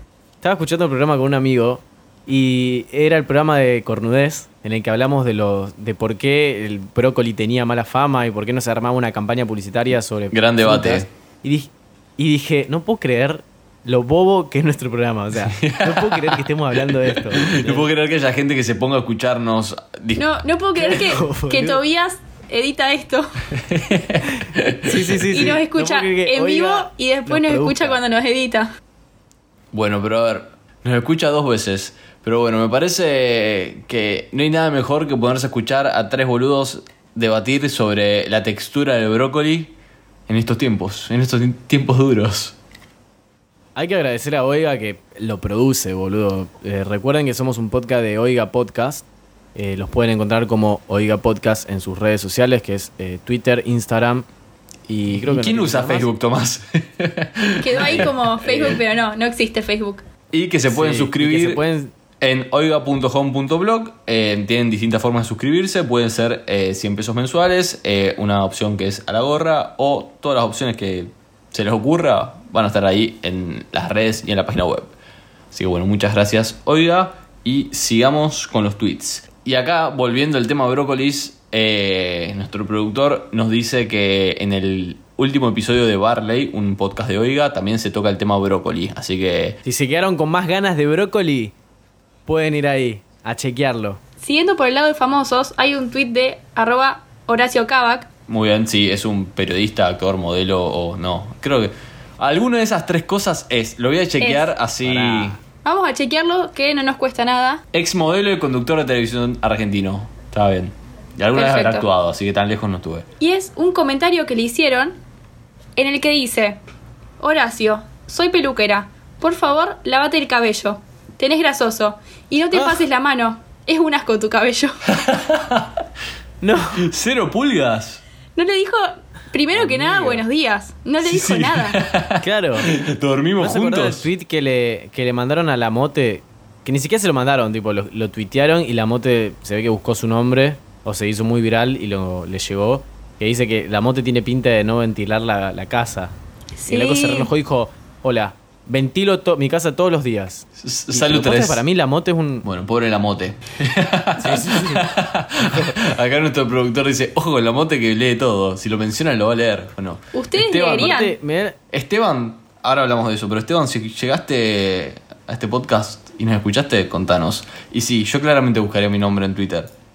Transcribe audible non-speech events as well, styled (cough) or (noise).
Estaba escuchando el programa con un amigo y era el programa de Cornudez en el que hablamos de los de por qué el brócoli tenía mala fama y por qué no se armaba una campaña publicitaria sobre Gran debate. frutas. Y dije, y dije, no puedo creer lo bobo que es nuestro programa, (laughs) o sea, no puedo creer que estemos hablando de esto. No puedo creer que haya gente que se ponga a escucharnos. Dis- No, no puedo creer que, Claro, boludo. que Tobías edita esto Sí, sí, sí, y sí. nos escucha No puedo creer que en vivo Oiga y después nos escucha produzca. cuando nos edita. Bueno, pero a ver, nos escucha dos veces. Pero bueno, me parece que no hay nada mejor que ponerse a escuchar a tres boludos debatir sobre la textura del brócoli en estos tiempos, en estos tiempos duros. Hay que agradecer a Oiga que lo produce, boludo. Eh, recuerden que somos un podcast de Oiga Podcast. Eh, los pueden encontrar como Oiga Podcast en sus redes sociales, que es eh, Twitter, Instagram y creo que... no ¿Quién tiene usa nada más. Facebook, Tomás? (laughs) Quedó ahí (laughs) como Eh. Facebook, pero no, no existe Facebook. y que se pueden Sí, y que suscribir. se pueden- En oiga.home.blog eh, tienen distintas formas de suscribirse, pueden ser eh, 100 pesos mensuales, eh, una opción que es a la gorra o todas las opciones que se les ocurra van a estar ahí en las redes y en la página web. Así que bueno, muchas gracias Oiga y sigamos con los tweets. Y acá volviendo al tema brócolis, eh, nuestro productor nos dice que en el último episodio de Barley, un podcast de Oiga, también se toca el tema brócoli, así que Si se quedaron con más ganas de brócoli, pueden ir ahí (laughs) a chequearlo. Siguiendo por el lado de famosos, hay un tweet de arroba Horacio Kavak. Muy bien, sí, es un periodista, actor, modelo o no. Creo que alguna de esas tres cosas es. Lo voy a chequear Es. así. Pará. Vamos a chequearlo, que no nos cuesta nada. Ex modelo y conductor de televisión argentino. Está bien. Y alguna vez habrá Perfecto. actuado, así que tan lejos no estuve. Y es un comentario que le hicieron en el que dice, Horacio, soy peluquera, por favor, lávate el cabello, tenés grasoso, y no te Ah. pases la (laughs) mano, es un asco tu cabello. (laughs) No, ¿Cero pulgas? No le dijo, primero que nada, buenos días. No le dijo sí. nada. Claro. Dormimos ¿No se acordás juntos. del tweet que le, que le mandaron a la mote? Que ni siquiera se lo mandaron, tipo, lo, lo tuitearon y la mote se ve que buscó su nombre o se hizo muy viral y lo, le llegó. Que dice que la mote tiene pinta de no ventilar la, la casa. (laughs) Y la cosa se Sí. relojó y dijo: Hola, ventilo to- mi casa todos los días. S- Y Salud lo que pasa es 3. que Para mí, la mote (laughs) es un. Bueno, pobre la mote. Acá nuestro productor dice, ojo con la mote que lee todo. Si lo mencionan lo va a leer. ¿o no? Ustedes Esteban, leerían. Aparte, me da- Esteban, ahora hablamos de eso, pero Esteban, si llegaste a este podcast y nos escuchaste, contanos. Y sí, yo claramente buscaría mi nombre en Twitter.